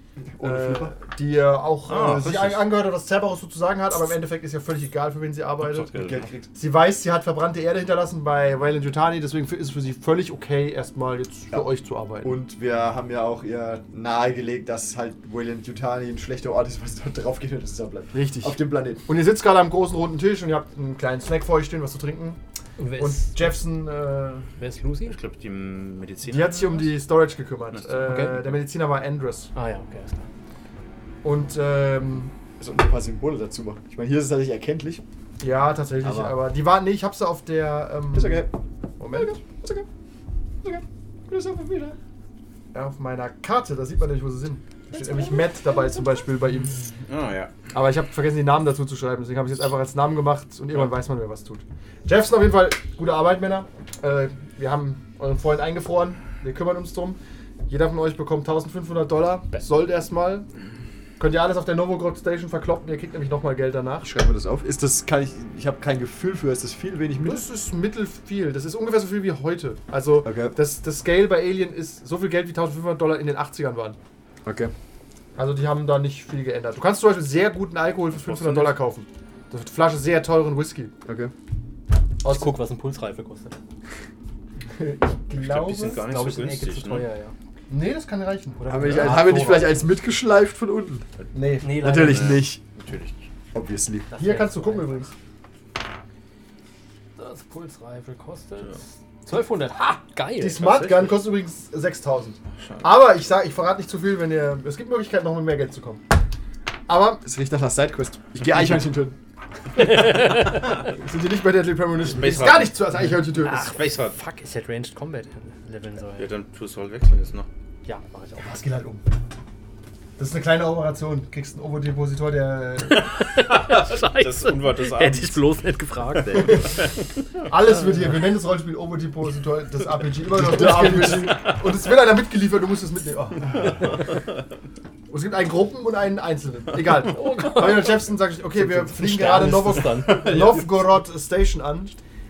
äh, Oh, Flipper. die äh, auch Ah, äh, sich an richtig. angehört hat, was Cerberus so zu sagen hat, aber im Endeffekt ist ja völlig egal, für wen sie arbeitet. Hauptsache Geld. Geld kriegt. Sie weiß, sie hat verbrannte Erde hinterlassen bei Wayland Yutani, deswegen ist es für sie völlig okay, erstmal jetzt für Ja. euch zu arbeiten. Und wir haben ja auch ihr nahegelegt, dass halt Wayland Yutani ein schlechter Ort ist, was dort drauf geht und es da bleibt. Richtig. Auf dem Planeten. Und ihr sitzt gerade am großen roten Tisch und ihr habt einen kleinen Snack vor euch stehen, was zu trinken. Und wer Und ist, Jefferson, äh, wer ist Lucy? Ich glaube, die Mediziner. die hat sich um die Storage gekümmert. Okay. Äh, der Mediziner war Andress. Ah ja, okay, alles klar. Und ähm, Also um ein paar Symbole dazu machen. Ich meine, hier ist es tatsächlich erkenntlich. ja, tatsächlich, aber, Aber- die war, nee, ich hab sie auf der, ähm, Ist okay. Moment, Ist okay. Ist okay. Gute Sache wieder. ja, auf meiner Karte, da sieht man nämlich, wo sie sind. Da steht nämlich Matt dabei zum Beispiel bei ihm. Ah, ja. Aber ich habe vergessen, die Namen dazu zu schreiben, deswegen habe ich es jetzt einfach als Namen gemacht und irgendwann weiß man, wer was tut. Jefferson auf jeden Fall, gute Arbeit, Männer. Äh, wir haben euren Freund eingefroren, wir kümmern uns drum. Jeder von euch bekommt 1500 Dollar, sollt erstmal. Könnt ihr alles auf der Novogrod Station verkloppen, ihr kriegt nämlich nochmal Geld danach. Ich schreibe mir das auf. Ist das, kann ich, ich habe kein Gefühl für, ist das viel, wenig Mittel? Das ist mittelviel, das ist ungefähr so viel wie heute. Also Okay. das, das Scale bei Alien ist so viel Geld, wie 1500 Dollar in den 80ern waren. Okay. Also die haben da nicht viel geändert. Du kannst zum Beispiel sehr guten Alkohol für 500 Dollar kaufen. Das ist eine Flasche sehr teuren Whisky. Okay. Aus Ich guck, was ein Pulsreife kostet. Ich eh glaub, die glaube, sind gar nicht Glaub so in der Ecke günstig. zu Ne? teuer, ja. nee, das kann reichen. Oder? Haben wir nicht, Ja, haben wir nicht vielleicht hervorragend. eins mitgeschleift von unten? Nee. Nee, leider Natürlich nicht. nicht. Natürlich nicht. Obviously. Das Hier wär kannst du zu gucken einfach. übrigens. Das Pulsreife kostet Ja. 1200. Ha, geil. Die Smart Gun tatsächlich. kostet übrigens 6000. schade. Aber ich sage, ich verrate nicht zu viel, wenn ihr. Es gibt Möglichkeiten, noch mit mehr Geld zu kommen. Aber Es riecht nach einer Sidequest. Ich gehe Eichhörnchen töten. sind die nicht bei Deadly Premonition? Space Ist gar Hard. nicht zu als Eichhörnchen töten. Ach, Space Hard. fuck, ich hätte Ranged Combat leveln sollen. halt, Ja, dann tust du halt wechseln jetzt noch. Ja, mach ich auch. Das geht halt um. Das ist eine kleine Operation. Du kriegst einen Ovodepositor, der Scheiße. Das Unwort des Hätte ich Abends. bloß nicht gefragt, ey. Alles wird hier, wir nennen das Rollenspiel Ovodepositor, das RPG, immer noch das RPG. Und es wird einer mitgeliefert, du musst es mitnehmen. Oh. Und es gibt einen Gruppen und einen Einzelnen. Egal. Mario Jepson sagt, okay, wir fliegen gerade Stern Novo ist das dann. Novgorod Station an.